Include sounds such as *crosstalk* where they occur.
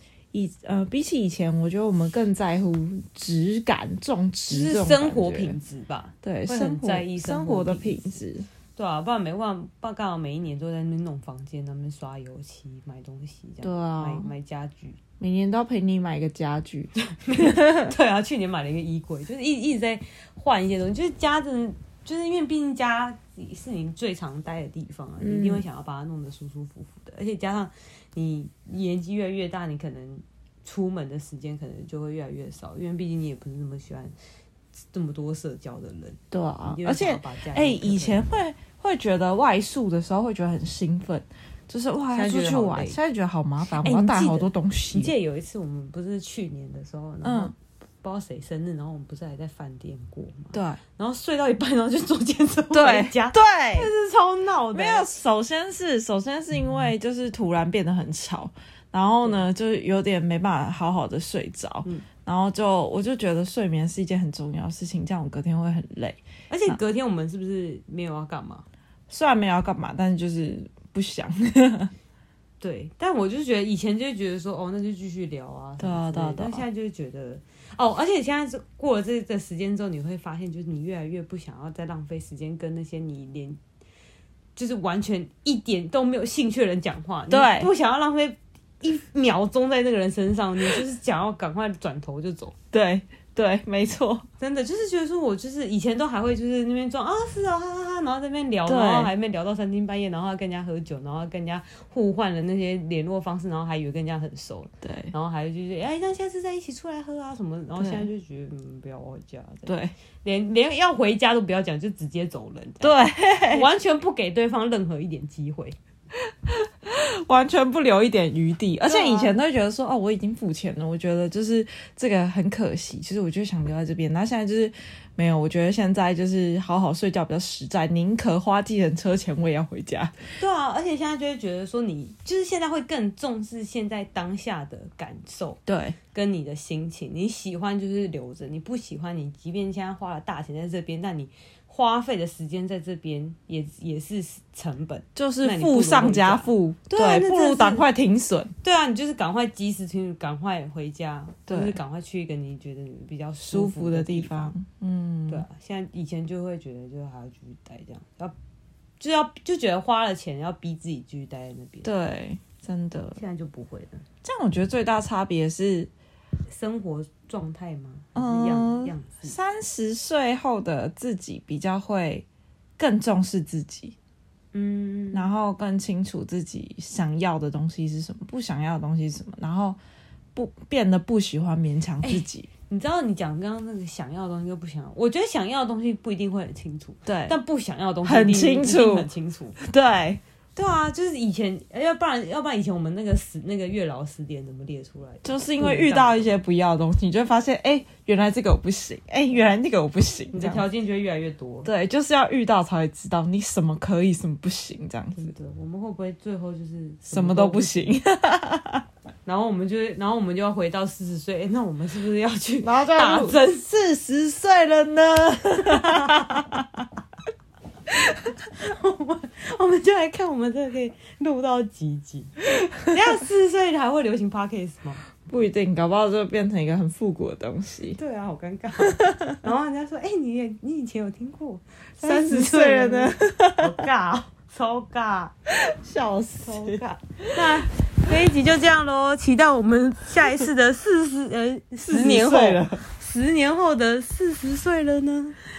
以呃比起以前，我觉得我们更在乎质感、重就质这是种感生活觉品，质吧，对，会生很活在意生生活活的品品质。对啊，不然没办法，不然刚好每一年都在那边弄房间，那边刷油漆、买东西这样，对啊，买买家具。每年都要陪你买个家具， *laughs* 对啊，去年买了一个衣柜，就是一一直在换一些东西，就是家真的，就是因为毕竟家是你最常待的地方啊，嗯你一定会想要把它弄得舒舒服服的，而且加上你年纪越来越大，你可能出门的时间可能就会越来越少，因为毕竟你也不是那么喜欢这么多社交的人，对啊你就，会而想且要把家哎、里弄得以前会会觉得外宿的时候会觉得很兴奋，就是哇要现在出觉得去好玩，累现在觉得好麻烦，哎我要你带记好得多东你记西。得有一次我们不是去年的时候，然后嗯，不知道谁生日，然后我们不是还在饭店过嘛，对然后睡到一半，然后就坐 *laughs* 健身对回家，对，这是超闹的、欸没有，首先是首先是因为就是突然变得很吵，然后呢，就是有点没办法好好的睡着，嗯然后就我就觉得睡眠是一件很重要的事情，这样我隔天会很累。而且隔天我们是不是没有要干嘛？虽然没有要干嘛，但是就是不想。 *laughs* 对，但我就觉得以前就会觉得说，哦，那就继续聊啊，对啊什么之类的对啊对啊但现在就会觉得，哦，而且现在是过了这个时间之后，你会发现，就是你越来越不想要再浪费时间跟那些你连就是完全一点都没有兴趣的人讲话，你对不想要浪费一秒钟在那个人身上，你就是想要赶快转头就走。对对，没错，真的就是觉得说，我就是以前都还会就是那边装啊是啊哈哈哈，然后在那边聊，对然后还没聊到三更半夜，然后还跟人家喝酒，然后还跟人家互换了那些联络方式，然后还以为跟人家很熟，对然后还就是哎、那下次再一起出来喝啊什么，然后对现在就觉得嗯不要我回家，这样对连连要回家都不要讲，就直接走人，这样对，完全不给对方任何一点机会。完全不留一点余地。而且对啊以前都会觉得说，哦，我已经付钱了，我觉得就是这个很可惜。其实我就想留在这边，然后现在就是没有。我觉得现在就是好好睡觉比较实在，宁可花计程车钱，我也要回家。对啊，而且现在就会觉得说你就是现在会更重视现在当下的感受。对跟你的心情，你喜欢就是留着，你不喜欢你，即便现在花了大钱在这边，但你花费的时间在这边也也是成本。就是那你不如负上加负，回家对啊不那真的如是赶快停损。对啊，你就是赶快及时停止，赶快回家，对就是赶快去一个你觉得你比较舒服服的地地。方，嗯，对啊，现在以前就会觉得就是还要继续待这样，要就要就觉得花了钱要逼自己继续待在那边，对，真的。现在就不会了。这样我觉得最大差别是生活状态吗？还嗯是样样子？三十岁后的自己比较会更重视自己，嗯，然后更清楚自己想要的东西是什么，不想要的东西是什么，然后不变得不喜欢勉强自己。你知道你讲刚刚那个想要的东西跟不想要，我觉得想要的东西不一定会很清楚，哎对，但不想要的东西很一定清一定楚很 *laughs* 清楚。对，对啊，就是以前，要不然要不然以前我们那个十那个月老十点怎么列出来的？就是因为遇到一些不要的东西，你就会发现，哎、原来这个我不行，哎、原来那个我不行，你这样。的条件就会越来越多。对，就是要遇到才会知道你什么可以，什么不行，这样子，真的，我们会不会最后就是什么都不行？行，然后我们就然后我们就要回到四十岁，诶哎那我们是不是要去然后就打要针？四十岁了呢。 *laughs* 我们就来看我们这个可以录到几集？等一下四十岁还会流行 podcast 吗？不一定，搞不好就变成一个很复古的东西。对啊，好尴 *laughs* 尬。然后人家说：“哎、你也你以前有听过 *laughs* 三十岁了呢？”好尬、哦，超尬， *laughs* 笑死超！尬。 *laughs* 那这一集就这样喽，期待我们下一次的四十呃十年后40岁了，十年后的四十岁了呢。